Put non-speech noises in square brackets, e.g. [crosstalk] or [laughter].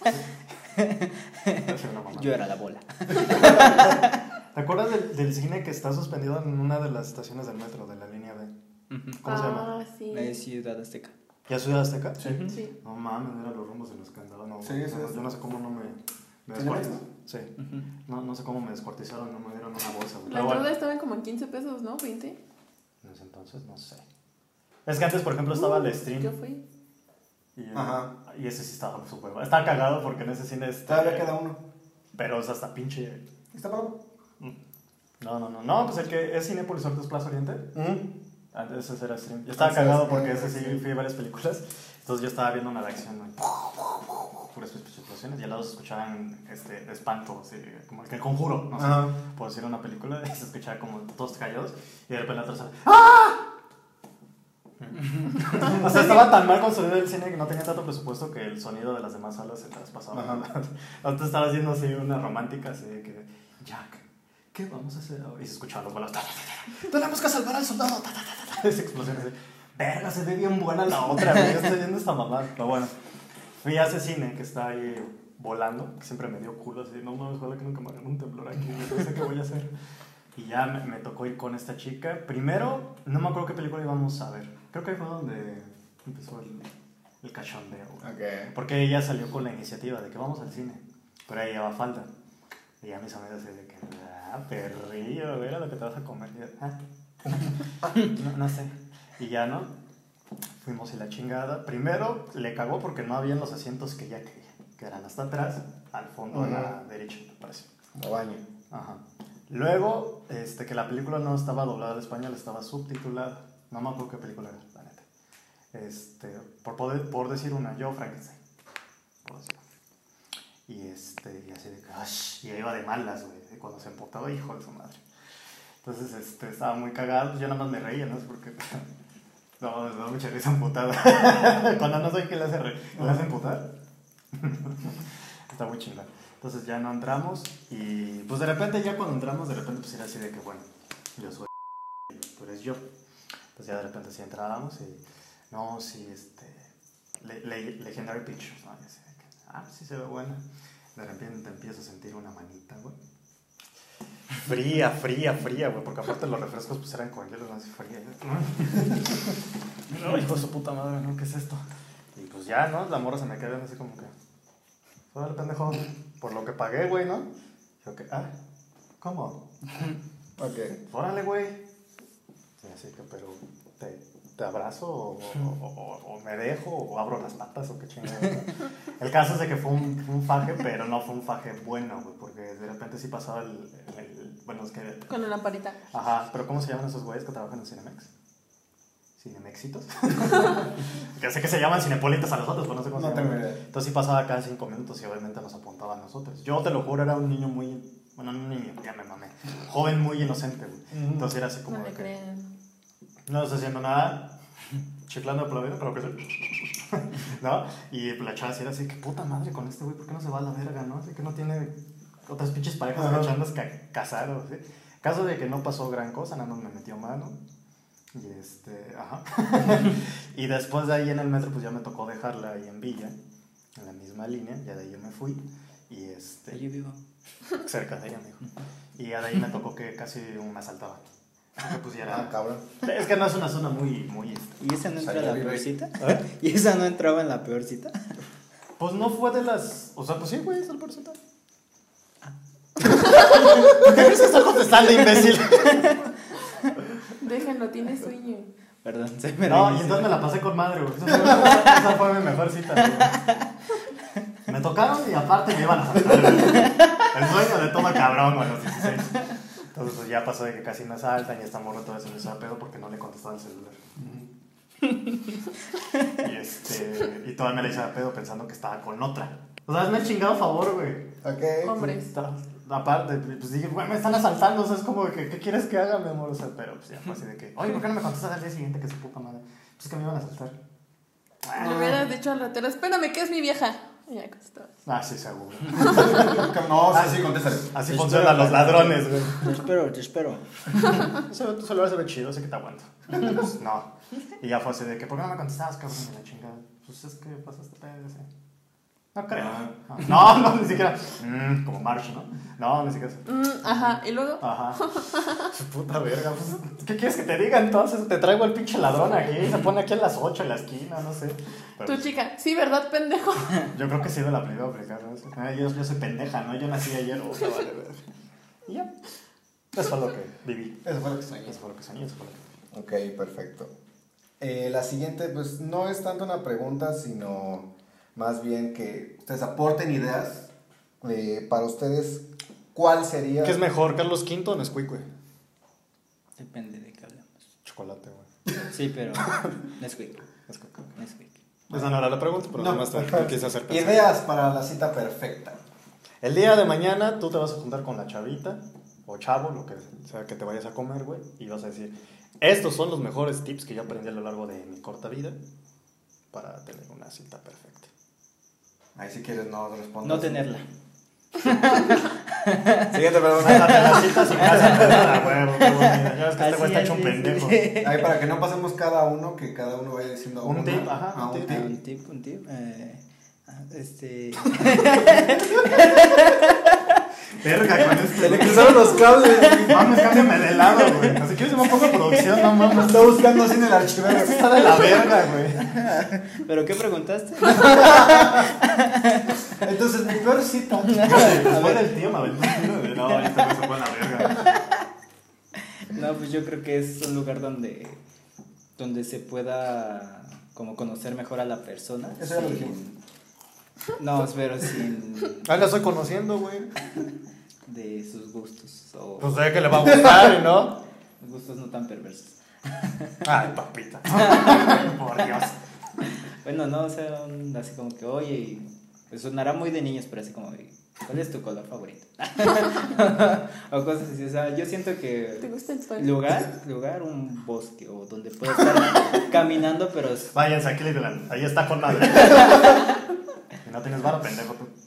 es una mamada. Yo era la bola. ¿Te acuerdas del, del cine que está suspendido en una de las estaciones del metro, de la línea B? ¿Cómo se llama? Ah, sí. La de Ciudad Azteca. ¿Ya Ciudad Azteca? Sí. No mames, era los rumbos en los que andaba. No, Sí, no, sí, sí. yo no sé cómo no me. ¿Me ¿Tiene descuartizaron? Sí. No, no sé cómo me descuartizaron, no me dieron una bolsa, güey. La Pero bueno, entrada estaba en como en 15 pesos, ¿no? 20. en ese entonces no sé. Es que antes, por ejemplo, Uh, estaba el Yo stream. fui. Y, eh, Ajá. y ese sí estaba súper. Estaba cagado porque en ese cine está. Todavía queda uno. Pero es hasta pinche. ¿Está pago? No, no, no. No, pues el que es Cinepolis Artes Plaza Oriente. Antes ese era stream. Yo estaba Antes cagado era porque stream, ese sí sí. fui a varias películas. Entonces yo estaba viendo una de acción. güey. Puras explosiones. Y al lado se escuchaban este, espanto, así, como el que el conjuro. No sé. Ajá. Por decir una película, se escuchaba como todos callados. Y de repente la otra sala. ¡Ah! o sea, estaba tan mal construido el cine que no tenía tanto presupuesto que el sonido de las demás salas se traspasaba. Ajá. Antes estaba haciendo así una romántica, así de que, Jack, ¿qué vamos a hacer ahora? Y se escuchaban los balas. "Ta, ta, ta, ta. [laughs] Tenemos que salvar al soldado. ta, ta, ta, ta, ta". [laughs] Esa explosión así. Verga, se ve bien buena la otra, güey. Yo estoy viendo esta mamá. Pero bueno, fui a ese cine que está ahí volando, que siempre me dio culo, así, no mames, ojalá que nunca me hagan un temblor aquí, no sé qué voy a hacer. Y ya me, me tocó ir con esta chica. Primero, no me acuerdo qué película íbamos a ver. Creo que ahí fue donde empezó el, el cachondeo. güey. Ok. Porque ella salió con la iniciativa de que vamos al cine, pero ella llevaba falda. Y a mis amigos así de que, ah, perrillo, era lo que te vas a comer. Y yo, "Ah". no, no sé. Y ya no. Fuimos y la chingada. Primero le cagó porque no habían los asientos que ella quería, que eran hasta atrás, al fondo a la derecha, me parece. Lo baño. Ajá. Luego, este, que la película no estaba doblada al español, estaba subtitulada. No me acuerdo qué película era, la neta. Este, por, poder, por decir una, yo Frankenstein. Por decir una. Y, este, y así de que, "Ash", y ahí iba de malas, güey. Y Cuando se empotaba, hijo de su madre. Entonces este, estaba muy cagado, pues yo nada más me reía, ¿no? Es porque. [laughs] No, me da mucha risa emputada. [laughs] Cuando no soy que le hace reír, le hace emputar. [laughs] Está muy chingada. Entonces ya no entramos y pues de repente ya cuando entramos de repente pues era así de que bueno, yo soy [laughs] tú eres yo. Entonces ya de repente sí entrábamos y no, sí, este, le- le- Legendary Pictures, ¿no? Y así de que, ah, sí se ve buena. De repente te empiezo a sentir una manita, güey. Fría, fría, fría, güey, porque aparte los refrescos pues eran con hielo, no así fría. No, hijo de su puta madre, ¿no? ¿Qué es esto? Y pues ya, ¿no? La morra se me queda viendo así como que, Órale, pendejo. Por lo que pagué, güey, ¿no? Yo que, ah, ¿cómo? Ok. Órale, güey. Y así que, pero, ¿te, te abrazo o, o- o- o me dejo o abro las patas o qué chingada? ¿no? El caso es de que fue un, fue un faje, pero no fue un faje bueno, güey, porque de repente sí pasaba el, el- el- Bueno, es que. Con una parita. Ajá, pero ¿cómo se llaman esos güeyes que trabajan en Cinemex? ¿Cinemexitos? [laughs] que sé que se llaman Cinepolitas a los otros, pero no sé cómo No se llaman. tengo idea. Entonces sí pasaba cada cinco minutos y obviamente nos apuntaba a nosotros. Yo te lo juro, era un niño muy. Bueno, no un niño, ya me mamé. Joven muy inocente, güey. Entonces era así como No de le que. creen. No estás haciendo nada, [laughs] chiclando por la vida, pero que sí. [laughs] ¿No? Y la chava sí era así, que puta madre con este güey, ¿por qué no se va a la verga, no? Así que no tiene otras pinches parejas Ajá. cachondas que casar o así. Caso de que no pasó gran cosa, nada más me metió mano. Y este, ajá. [laughs] y después de ahí en el metro, pues ya me tocó dejarla ahí en Villa, en la misma línea, ya de ahí yo me fui. Y este, Allí vivo. cerca de ella, me dijo. Y ya de ahí me tocó que casi me asaltaban. Porque pues ya era- Ah, cabrón. es que no es una zona muy, muy... este. ¿Y esa no O entra sea, en ya la vive peor ahí. cita? ¿Y esa no entraba en la peor cita? Pues no fue de las... O sea, pues sí, güey, es el porcentaje. ¿Por qué crees que está contestando, imbécil? Déjenlo, tiene sueño. Perdón, se me No, y regresó. entonces me la pasé con madre, güey. Esa fue, esa fue mi mejor cita, güey. Me tocaron y aparte me iban a saltar, güey. El sueño de todo cabrón, güey, a los 16. Entonces pues, ya pasó de que casi me asaltan y esta morra todavía se me hizo a pedo porque no le contestaba el celular. Y, este, y todavía me la hice a pedo pensando que estaba con otra. O sea, me chingado a favor, güey. Ok. Hombres. Está- Aparte, pues dije, güey, me están asaltando, o sea, es como que, ¿qué quieres que haga, mi amor? O sea, pero pues ya fue así de que, oye, ¿por qué no me contestas al día siguiente que su puta madre? Pues que me iban a asaltar. Ah. Le hubieras dicho al ratero, espérame, que es mi vieja. Y ya contestaba. Ah, sí, seguro. No, Ah, sí, sí, contéstale. [laughs] Así funcionan los ladrones, güey. Te espero, te espero. Se ve- Tu celular se ve chido, sé que te aguanto. Pues, no. Y ya fue así de que, ¿por qué no me contestabas, cabrón? Y la chingada. Pues es que pasaste pedo, sí. No creo. No, [laughs] no, ni siquiera. Mm, como March, ¿no? No, ni siquiera. Mm, ajá, y luego. Ajá. [laughs] Su puta verga. pues, ¿Qué quieres que te diga entonces? Te traigo el pinche ladrón aquí. Se pone aquí a las 8 en la esquina, no sé. Pero, Tu chica, sí, ¿verdad, pendejo? [laughs] yo creo que sí me la primera aplicar. ¿no? Sí. Ah, Yo, yo soy pendeja, ¿no? Yo nací ayer. o sea, vale, verga. Y ya. Eso fue lo que viví. Eso fue lo que soñé. Eso fue lo que soñé. Eso fue lo que... Ok, perfecto. Eh, la siguiente, pues no es tanto una pregunta, sino más bien que ustedes aporten ideas eh, para ustedes. ¿Cuál sería? ¿Qué es mejor, Carlos V o Nesquik, güey? Depende de qué hablamos. Chocolate, güey. Sí, pero. [coughs] Nesquik. Nesquik. Esa no era la pregunta, pero No. nada más te, te quise hacer pensar. Ideas para la cita perfecta. El día de mañana tú te vas a juntar con la chavita o chavo, lo que sea que te vayas a comer, güey, y vas a decir, estos son los mejores tips que yo aprendí a lo largo de mi corta vida para tener una cita perfecta. Ahí si quieres no respondas. No tenerla. Siguiente pregunta. Ándate a la cita sin casa, pues, a huevo, qué bonito. Ya ves que este Así güey está es, hecho un sí, sí, pendejo. sí. Ahí para que no pasemos cada uno, que cada uno vaya diciendo Un una. tip, ajá, Ah, un un tip. tip. Un tip, un tip. eh, ah, este. [laughs] [laughs] Verga, con Se le este. cruzaron los cables. Mames, cámbiame de lado, güey. Así que yo se me pongo producción, no mames. Está buscando así en el archivo. Está de la verga, güey. ¿Pero qué preguntaste? Entonces, mi [laughs] peor cita. Después del tema, güey. No, este güey se fue a la verga. [laughs] No, pues yo creo que es un lugar donde. donde se pueda. como conocer mejor a la persona. Eso ya lo sin- dijimos. No, pero sin. Ah, la estoy conociendo, güey. Pues de sus gustos. O sé que le va a gustar, ¿no? gustos no tan perversos. Ay, papita. Por Dios. Bueno, no, o sea, un- así como que, oye, y- pues sonará muy de niños, pero así como, y, ¿cuál es tu color favorito? [laughs] o cosas así, o sea, yo siento ¿Te que gusta el sol? lugar, lugar, un bosque, o donde puedo [laughs] estar caminando, pero s- Váyanse a Cleveland, ahí está con madre. Y no tienes vara, pendejo. tú.